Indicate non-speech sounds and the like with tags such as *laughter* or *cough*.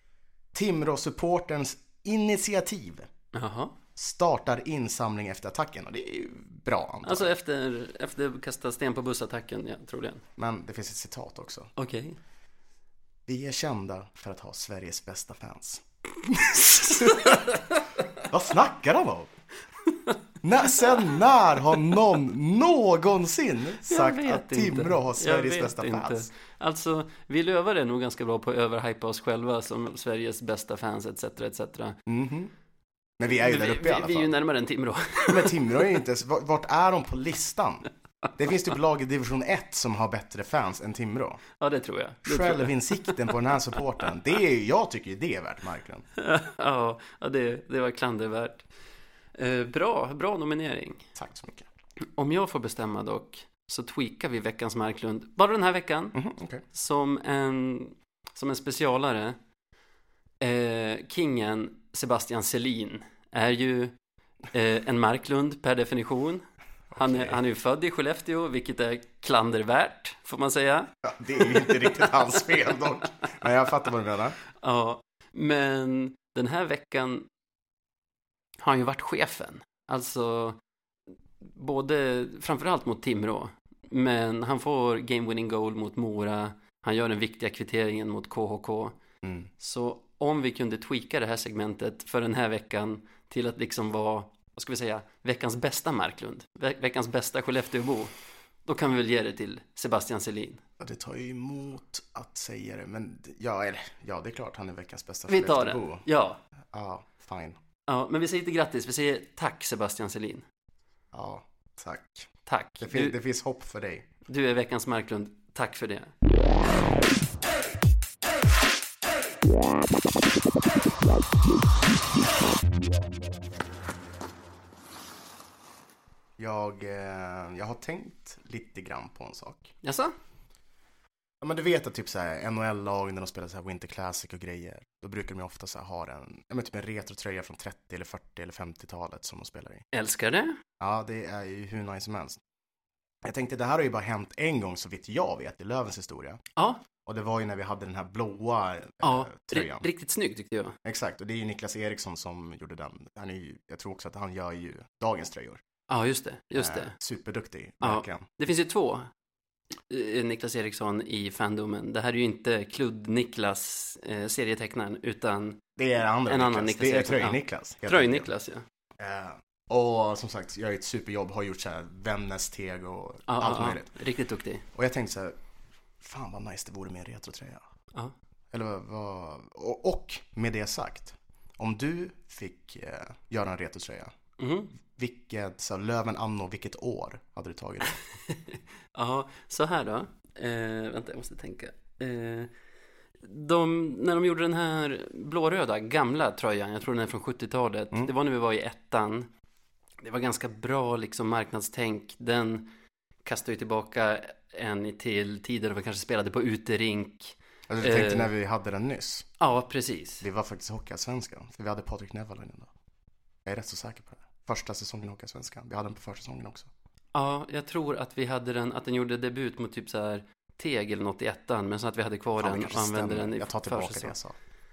Timrå-supporterns initiativ Jaha. startar insamling efter attacken. Och det är ju bra, antar jag. Alltså efter, efter kasta sten på bussattacken, ja, troligen. men det finns ett citat också. Okej. Vi är kända för att ha Sveriges bästa fans. *laughs* Vad snackar de om? När, sen när har någon någonsin sagt att Timrå har Sveriges bästa fans? Alltså, vi lövare är nog ganska bra på att överhypa oss själva som Sveriges bästa fans etc. etc. Mhm. Men vi är ju där uppe vi, i alla vi är fall. ju närmare än Timrå. *laughs* Men Timrå är ju inte ens, vart vart är de på listan? Det finns typ lag i division 1 som har bättre fans än Timrå. Ja, det tror jag. Det tror jag. Självinsikten på den här supporten, det är ju, jag tycker ju det är värt marken. ja, ja, det, det var klandervärt. Eh, bra, bra nominering. Tack så mycket. Om jag får bestämma dock, så tweakar vi veckans Marklund. Bara den här veckan. Mhm, okej. som en, som en specialare. Eh, kingen Sebastian Selin är ju eh, en Marklund per definition. Han är, Okej. han är ju född i Skellefteå, vilket är klandervärt, får man säga. Ja, det är ju inte riktigt hans fel dock. Men jag fattar vad du menar. Ja, men den här veckan har han ju varit chefen. Alltså, både, framförallt mot Timrå. Men han får game winning goal mot Mora. Han gör den viktiga kvitteringen mot KHK. Mm. Så om vi kunde tweaka det här segmentet för den här veckan till att liksom vara, vad ska vi säga, veckans bästa Marklund, ve- veckans bästa Skellefteåbo, då kan vi väl ge det till Sebastian Selin. Ja, Det tar ju emot att säga det, men d- ja, eller, ja det är klart han är veckans bästa Vi tar Skellefteåbo. det. Ja. Ja, fine. ja, men vi säger inte grattis, vi säger tack Sebastian Selin. Ja, tack. Tack. Det, fin- Du, det finns hopp för dig. du är veckans Marklund, tack för det. Jag, eh, jag har tänkt lite grann på en sak. Jaså? Ja, men du vet att typ så här NHL-lag när de spelar så här Winter Classic och grejer, då brukar de ju ofta så här ha en, ja, men typ en retrotröja från 30 eller 40 eller 50-talet som de spelar i. Älskar det? Ja, det är ju hur nice som helst. Jag tänkte, det här har ju bara hänt en gång så vitt jag vet i Lövens historia. Ja, Och det var ju när vi hade den här blåa eh, ja tröjan. ri- riktigt snygg tyckte jag. Exakt, och det är ju Niklas Eriksson som gjorde den. Han är ju, jag tror också att han gör ju dagens tröjor. Ja, just det, just Eh, det. Superduktig, Ja. verkligen. Det finns ju två eh, Niklas Eriksson i Fandomen. Det här är ju inte Kludd-Niklas, eh, serietecknaren, utan Det är andra En Niklas. annan Niklas Det är Eriksson, ja. Tröj-Niklas. helt enkelt. Tröj-Niklas. Ja. Eh, och som sagt, gör ju ett superjobb, har gjort så här Vännäs, Teg och Ja, allt ja, möjligt. ja. Riktigt duktig. Och jag tänkte så här, fan vad nice det vore med en retrotröja. Ja. Eller vad- vad, och, och med det sagt, om du fick eh, göra en retrotröja, Mhm. vilket, så här, Löven Anno, vilket år hade du *laughs* tagit det? Ja, så här då. Eh, vänta, jag måste tänka. Eh, de, när de gjorde den här blåröda, gamla tröjan, jag tror den är från 70-talet. Mm. Det var när vi var i ettan. Det var ganska bra liksom marknadstänk. Den kastade ju tillbaka en till tider då vi kanske spelade på uterink. Alltså, jag tänkte Eh. när vi hade den nyss. Ja, precis. Det var faktiskt Hockeyallsvenskan, för vi hade Patrik Nevalainen då. Jag är rätt så säker på det. Första säsongen i Hockeyallsvenskan. Vi hade den på försäsongen också. Ja, jag tror att vi hade den, att den gjorde debut mot typ så här Teg eller något i ettan, men så att vi hade kvar Fan, det den och kanske använde stämmer. den i Jag tar tillbaka det försäsong. jag sa.